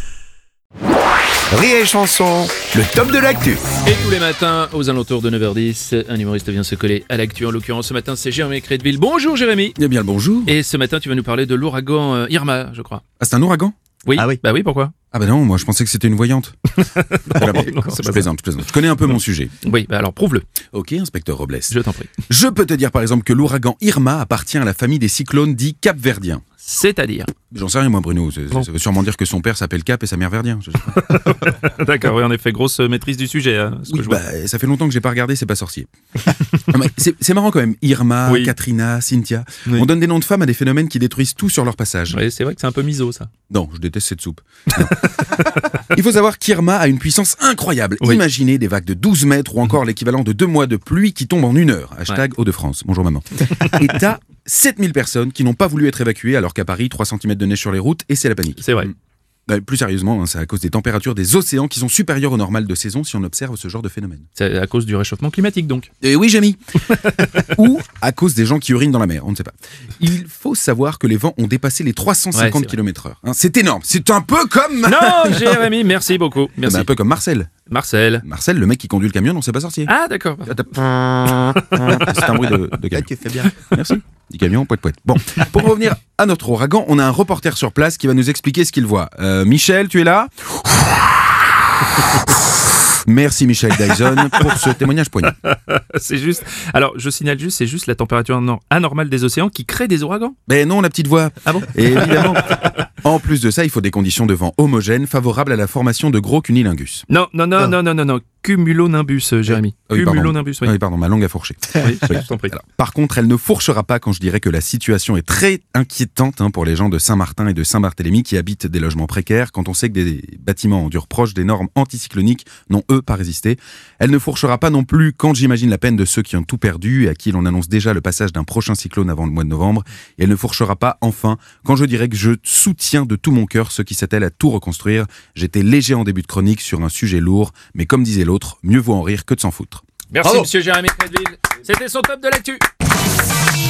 Rire et Chanson, le top de l'actu. Et tous les matins, aux alentours de 9h10, un humoriste vient se coller à l'actu. En l'occurrence, ce matin, c'est Jérémy Crédville. Bonjour Jérémy Eh bien le bonjour. Et ce matin, tu vas nous parler de l'ouragan euh, Irma, je crois. Ah, c'est un ouragan Oui Ah oui. Bah oui, pourquoi Ah bah non, moi je pensais que c'était une voyante. Je non, c'est pas ça. plaisante, je plaisante. Je connais un peu mon sujet. Oui, bah alors prouve-le, Ok, inspecteur Robles. je t'en prie. Je peux te dire par exemple que l'ouragan Irma appartient à la famille des cyclones dits capverdiens. C'est-à-dire J'en sais rien moi Bruno, C'est- Bon. ça veut sûrement dire que son père s'appelle Cap et sa mère Verdien. Je sais pas. D'accord, oui, en effet, grosse maîtrise du sujet, hein, ce que Oui, je vois. bah, ça fait longtemps que j'ai pas regardé, c'est pas sorcier. Non, mais c'est c'est marrant quand même, Irma, Oui. Katrina, Cynthia. Oui. On donne des noms de femmes à des phénomènes qui détruisent tout sur leur passage. Ouais, c'est vrai que c'est un peu miso, ça. Non, je déteste cette soupe. Non. Il faut savoir qu'Irma a une puissance incroyable. Oui. Imaginez des vagues de 12 mètres ou encore l'équivalent de deux mois de pluie qui tombent en une heure. Hashtag Hauts-de-France. Bonjour maman. et t'as 7000 personnes qui n'ont pas voulu être évacuées alors qu'à Paris, 3 cm de neige sur les routes et c'est la panique. C'est vrai. Bah, plus sérieusement, hein, c'est à cause des températures des océans qui sont supérieures au normal de saison si on observe ce genre de phénomène. C'est à cause du réchauffement climatique, donc. Et oui, Jamie. Ou à cause des gens qui urinent dans la mer, on ne sait pas. Il faut savoir que les vents ont dépassé les 350 Ouais, c'est km/h. hein. c'est énorme. C'est un peu comme. Non, Jérémy, merci beaucoup. Eh ben, Merci. un peu comme Marcel. Marcel. Marcel, le mec qui conduit le camion, non, c'est pas sorcier. Ah, d'accord. pardon. Ah, t'as- C'est un bruit de, de camion. Merci. Du camion, poète poète. Bon, pour revenir à notre ouragan, on a un reporter sur place qui va nous expliquer ce qu'il voit. Euh, Michel, tu es là Merci Michel Dyson pour ce témoignage poignant. C'est juste. Alors, je signale juste, c'est juste la température anor- anormale des océans qui crée des ouragans. Mais Ben non, la petite voix. Ah bon Et évidemment, en plus de ça, il faut des conditions de vent homogènes favorables à la formation de gros cunilingus. Non, non, non, non, non, non, non. Cumulonimbus, euh, Jérémy. Ah oui, pardon. Cumulonimbus, oui. Ah oui, pardon, ma langue a fourché. Oui, je t'en prie. Par contre, elle ne fourchera pas quand je dirais que la situation est très inquiétante hein, pour les gens de Saint-Martin et de Saint-Barthélemy qui habitent des logements précaires quand on sait que des bâtiments en dur proche des normes anticycloniques n'ont eux pas résisté. Elle ne fourchera pas non plus quand j'imagine la peine de ceux qui ont tout perdu et à qui l'on annonce déjà le passage d'un prochain cyclone avant le mois de novembre. Et elle ne fourchera pas enfin quand je dirais que je soutiens de tout mon cœur ceux qui s'attellent à tout reconstruire. J'étais léger en début de chronique sur un sujet lourd, mais comme disait l'autre, mieux vaut en rire que de s'en foutre. Merci, monsieur Jérémy Credville. C'était son top de l'actu.